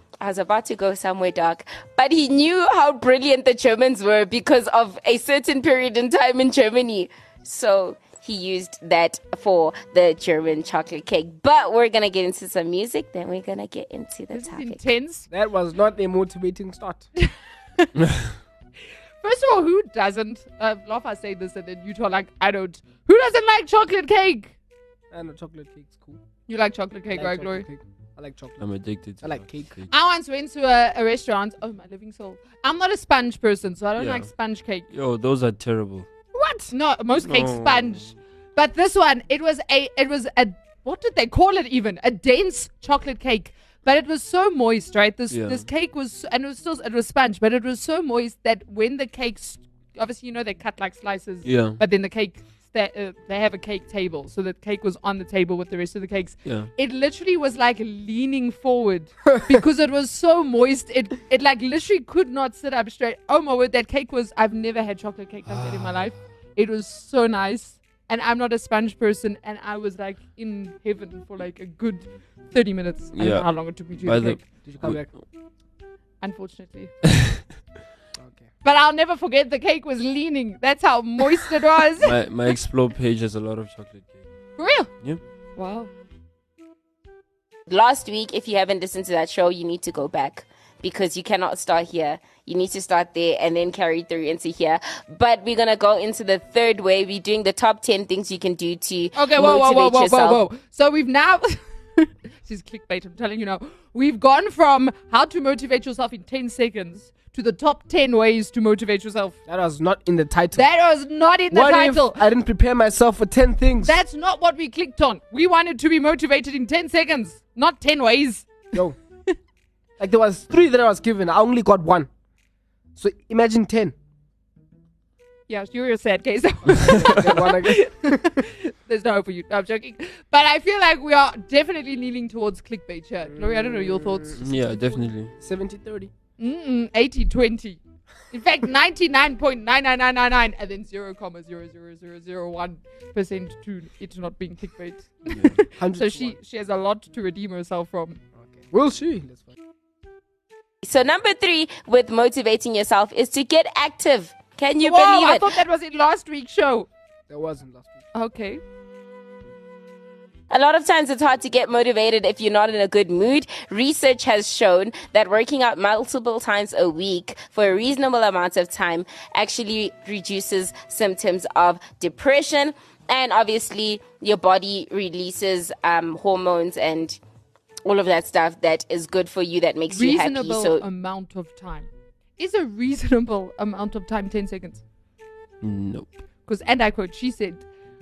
I was about to go somewhere dark, but he knew how brilliant the Germans were because of a certain period in time in Germany. So he used that for the German chocolate cake. But we're gonna get into some music, then we're gonna get into the this is topic. intense that was not a motivating start. first of all who doesn't uh, lafa say this and then you two are like i don't who doesn't like chocolate cake and the chocolate cake's cool. you like chocolate I cake like right chocolate glory cake. I like chocolate. I'm addicted. To I like that cake. I once went to a, a restaurant. Oh my living soul! I'm not a sponge person, so I don't Yeah. like sponge cake. Yo, those are terrible. What? No, most cake No. sponge. But this one, it was a, it was a, what did they call it even? A dense chocolate cake. But it was so moist, right? This Yeah. this cake was, and it was still, it was sponge, but it was so moist that when the cakes, obviously you know they cut like slices. Yeah. But then the cake, they, uh, they have a cake table, so the cake was on the table with the rest of the cakes. Yeah. It literally was like leaning forward because it was so moist. It it like literally could not sit up straight. Oh my word, that cake was I've never had chocolate cake like that in Ah. my life. It was so nice. And I'm not a sponge person and I was like in heaven for like a good thirty minutes. I don't know Yeah. how long it took me to eat By the the- cake, Did you come back? unfortunately. Okay. But I'll never forget the cake was leaning. That's how moist it was. my my explore page has a lot of chocolate cake. for real. Yeah. Wow. last week, if you haven't listened to that show, you need to go back because you cannot start here. You need to start there and then carry through into here. But we're gonna go into the third way. We're doing the top ten things you can do to Okay, whoa, whoa, whoa, motivate whoa, yourself. whoa, whoa. So we've now. this is clickbait, I'm telling you now. We've gone from how to motivate yourself in 10 seconds to the top 10 ways to motivate yourself. That was not in the title. That was not in the what title. if I didn't prepare myself for 10 things? That's not what we clicked on. We wanted to be motivated in 10 seconds, not 10 ways. No. like there was three that I was given. I only got one. So imagine 10. Yeah, you're a sad case. Then one again. There's no hope for you. No, I'm joking. But I feel like we are definitely leaning towards clickbait here. Gloria, I don't know your thoughts. Yeah, definitely. 70 30. Mm-mm, 80 20. In fact, 99.99999 and then 0,00001% to it not being clickbait. So 100 to she, one. she has a lot to redeem herself from. Okay. We'll see. That's fine. So number three with motivating yourself is to get active. Can you Whoa, believe I it? thought that was in last week's show. That wasn't last week. Okay. A lot of times it's hard to get motivated if you're not in a good mood. Research has shown that working out multiple times a week for a reasonable amount of time actually reduces symptoms of depression. And obviously, your body releases um, hormones and all of that stuff that is good for you, that makes you happy. Reasonable So, amount of time. Is a reasonable amount of time 10 seconds? Nope. Because, and I quote, she said,